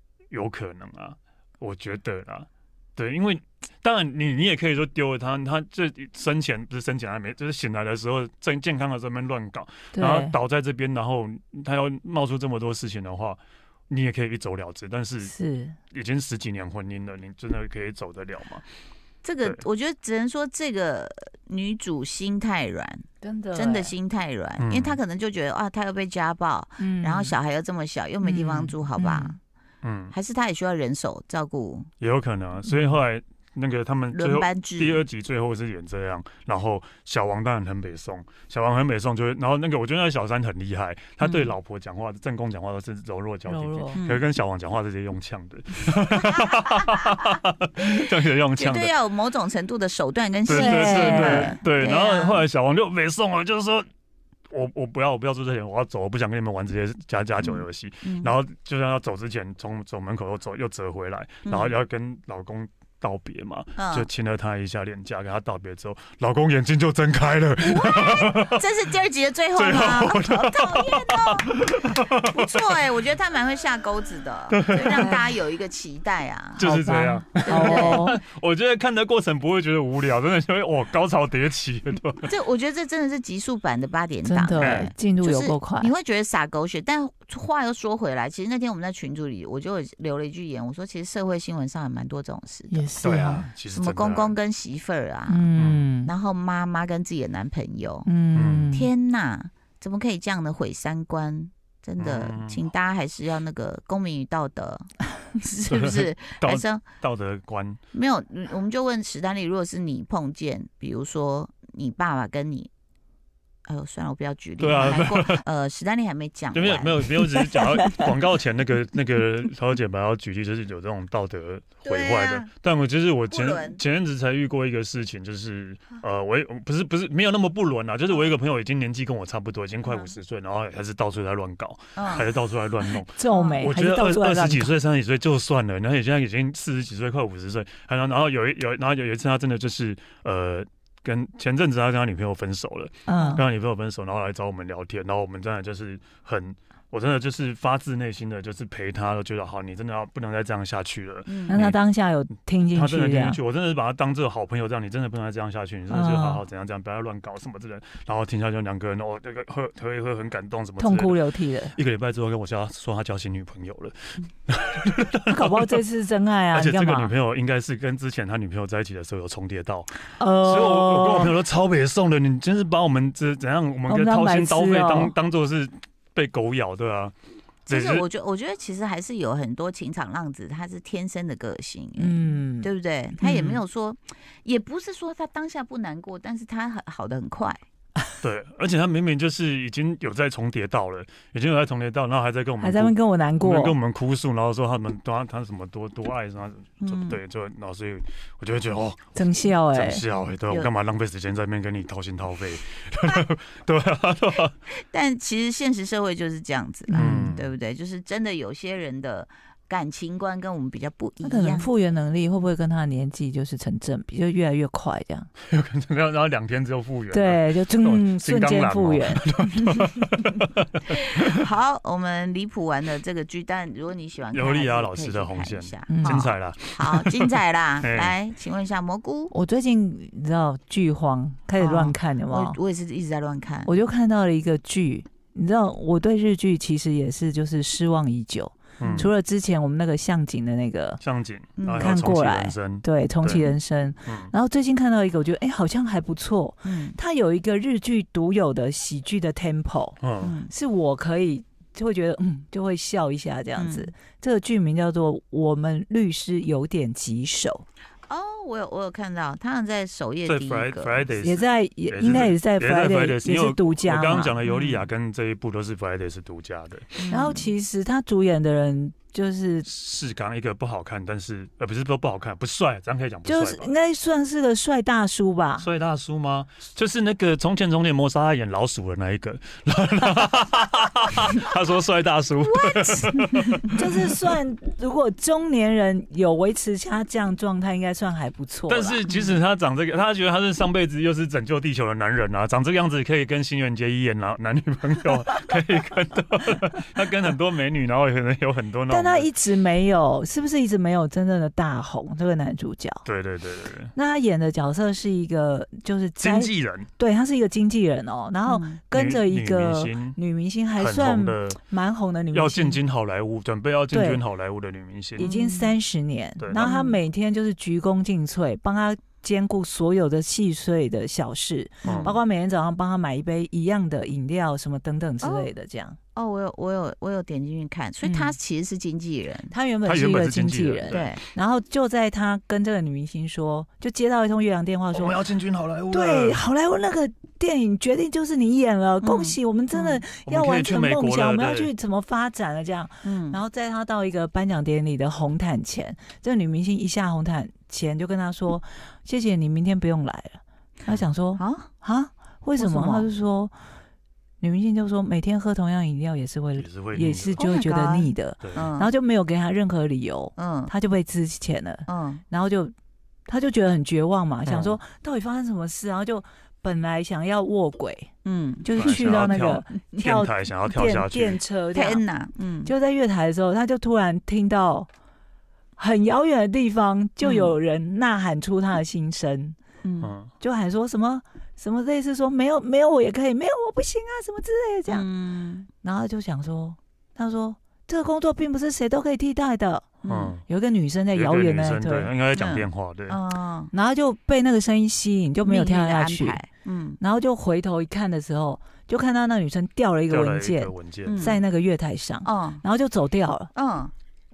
有可能啊，我觉得啦，对，因为当然你你也可以说丢了他，他这生前不是生前还没，就是醒来的时候正健康的时候在那边乱搞，对然，后倒在这边，然后他要冒出这么多事情的话。你也可以一走了之，但是是已经十几年婚姻了，你真的可以走得了吗？这个对，我觉得只能说这个女主心太软，真欸的真的哎，心太软，嗯因为她可能就觉得啊，她又被家暴，嗯然后小孩又这么小，又没地方住，好吧？嗯嗯，还是她也需要人手照顾，也有可能啊。所以后来那个他们嗯最轮后班第制。二集最后是演这样，然后小王当然很北宋，小王很北宋，就会，然后那个我觉得那小三很厉害，他对老婆讲话、正宫讲话都是柔弱娇滴柔滴，弱，可是跟小王讲话直接用呛的， 这样也用绝呛的对。要有某种程度的手段跟对心对态对对对，对然啊后后来小王就北宋了，就是说我我不要我不要做这些，我要走，我不想跟你们玩这些加加酒游戏。嗯然后就像要走之前，从走门口又走又折回来，然后嗯要跟老公道别嘛，就嗯，亲了她一下脸颊，跟她道别之后，老公眼睛就睁开了。 这是第二集的最后吗？好讨厌哦！不错哎，我觉得他蛮会下钩子的，就让大家有一个期待啊，就是这样。好哦，我觉得看的过程不会觉得无聊，真的就会哦高潮迭起，嗯对吧？这我觉得这真的是极速版的八点真档，的哎哎进度就有是够快你，会觉得撒狗血，但话又说回来，其实那天我们在群组里，我就留了一句言，我说其实社会新闻上也蛮多这种事的，也是对，啊，其嗯实什么真的公公跟媳妇儿啊，嗯然后妈妈跟自己的男朋友，嗯，天哪，怎么可以这样的毁三观？真的，嗯请大家还是要那个公民与道 德，是不是？道还是要道德观，没有，嗯我们就问史丹利，如果是你碰见，比如说你爸爸跟你，哎呦，算了，我不要举例，对啊难过。呃，史丹利还没讲就完，没有没有没有，只是 讲到广告前那个那个曹姐本来要举例，就是有这种道德毁坏对的。啊但我就是我前不伦啊前阵子才遇过一个事情，就是呃，我也不是不是没有那么不伦啊，就是我有一个朋友已经年纪跟我差不多，已经快嗯五十岁，然后还是到处在乱搞，嗯，还是到处在乱弄。皱眉，我哎还觉是得到处二二在十乱几岁、三十几岁就算了，然后你现在已经四十几岁，快五十岁，然后然后有一有然后有一次他真的就是呃。跟前阵子他跟他女朋友分手了，嗯跟他女朋友分手，然后来找我们聊天，然后我们真的就是很，我真的就是发自内心的就是陪他，都觉得好，你真的要不能再这样下去了。嗯那他当下有听进他去啊真的听这进样去，我真的是把他当这个好朋友这样，你真的不能再这样下去，你真的就嗯好好怎样怎样，不要乱搞什么之类的。然后停下就两个人哦，那个喝喝一喝很感动什么之类痛的哭流涕 的，一个礼拜之后跟我说说他交新女朋友了。他搞不好这次是真爱啊，而且你这干个嘛女？朋友应该是跟之前他女朋友在一起的时候有重叠到，呃所以我我跟我朋友说超北宋的，你真是把我们这怎样，我们我跟们当掏白心痴掏肺哦当当做是被狗咬，对啊，其实对我觉我觉得其实还是有很多情场浪子，他是天生的个性，嗯，嗯，对不对？他也没有说，也不是说他当下不难过，但是他很好的很快，对，而且他明明就是已经有在重叠到了，已经有在重叠到，然后还在跟我们还在那边跟我难哭过跟，我们哭诉，然后说他们 他他什么多多爱什么，就嗯，对，就然后所以我就会觉得哦，真笑哎真，笑哎，对啊有我干嘛浪费时间在那边跟你掏心掏 肺，对啊，对啊，但其实现实社会就是这样子啦，嗯对不对？就是真的有些人的感情观跟我们比较不一他可能样。复原能力会不会跟他的年纪就是成正比，就越来越快这样？ 然后然后两天之后复原，，啊对，就嗯，哦金瞬刚间狼复哦原。好，我们离谱完的这个巨蛋，如果你喜欢看，尤利亚还是老可以师去的红看一线下嗯精彩了。好，好精彩啦！哎来，请问一下蘑菇，我最近你知道剧荒，开始乱看，有没有？我我也是一直在乱看，我就看到了一个剧，你知道，我对日剧其实也是就是失望已久，嗯，除了之前我们那个向井的那个上景，嗯然后还有看重过启来人生，对重启对人生，嗯，然后最近看到一个，我觉得哎、好像还不错，嗯它有一个日剧独有的喜剧的 tempo，嗯，嗯，是我可以。就会觉得嗯，就会笑一下这样子。嗯这个剧名叫做《我们律师有点棘手哦，我有我有看到，他好像在首页在第一 Friday 个， Friday，》，也在也也是应该也是在也在 Friday Fridays，也因为是独家我嘛。嗯刚刚讲的尤利亚跟这一部都是 Friday 是独家的，然后实其实他主演的人就是是刚一个不好看，但是呃不是说不好看，不帅，咱可以讲不就帅是应吧？该算是个帅大叔吧。帅大叔吗？就是那个《从前从前谋杀案》演老鼠的那一个， 他说帅大叔，就是算如果中年人有维持他这样状态，应该算还不错啦。但是即使他长这个，他觉得他是上辈子又是拯救地球的男人啊，长这个样子可以跟新垣结衣演男男女朋友，可以跟到他跟很多美女，然后也可能有很多那种，但他一直没有，是不是一直没有真正的大红？这个男主角，对对对对对，那他演的角色是一个就是经在纪人，对他是一个经纪人哦，然后嗯跟着一个女女明女明星，还星很算红的，蛮红的女要明进星，军好莱坞，准备要进对军好莱坞的女明星已，经三十年对，然后他每天就是鞠躬尽瘁，帮他兼顾所有的细碎的小事，嗯包括每天早上帮他买一杯一样的饮料，什么等等之类的，这样。哦，我有我有我有点进去看，所以他嗯其实是经纪人，他原他本原是一本个是经经纪纪人人，对，然后就在他跟这个女明星说，就接到一通越洋电话我说们，要进军好莱嗯坞了，对，好莱坞那个电影决定就是你演了，恭喜我们真的我要们可完以去成美梦国想，了，我们要对去怎么发展了这样。嗯，然后在他到一个颁奖典礼的红毯前，这个女明星一下红毯前就跟他说：“谢谢你，明天不用来了。”他想说啊，：“啊，为什么为什？”么他就说，女明星就说：“每天喝同样饮料也是会也，是会腻的也是 Oh 就会 my 觉得 God 腻的。”对，嗯，然后就没有给他任何理由，嗯他就被支遣了，嗯然后就他就觉得很绝望嘛，嗯想说到底发生什么事，然后就本来想要卧轨，嗯，就是去到那本来想要个天跳台想要跳下电电去，车这样，天哪，嗯，就在月台的时候，他就突然听到很遥远的地方就有人呐喊出他的心声，嗯嗯，就喊说什么什么类似说没有没有我也可以，没有我不行啊什么之类的这样，嗯哦然后他就想说，他说这个工作并不是谁都可以替代的，嗯，有一个女生在有一遥个远女的嗯生那对，推，应该在讲电话，对，哦，然后就被那个声音吸嗯引，就没有跳下命去运的安，排，嗯然后就回头一看的时候，就看到那女生掉了一个掉了文一件个文件，嗯在那个月台上，哦然后就走掉了。嗯，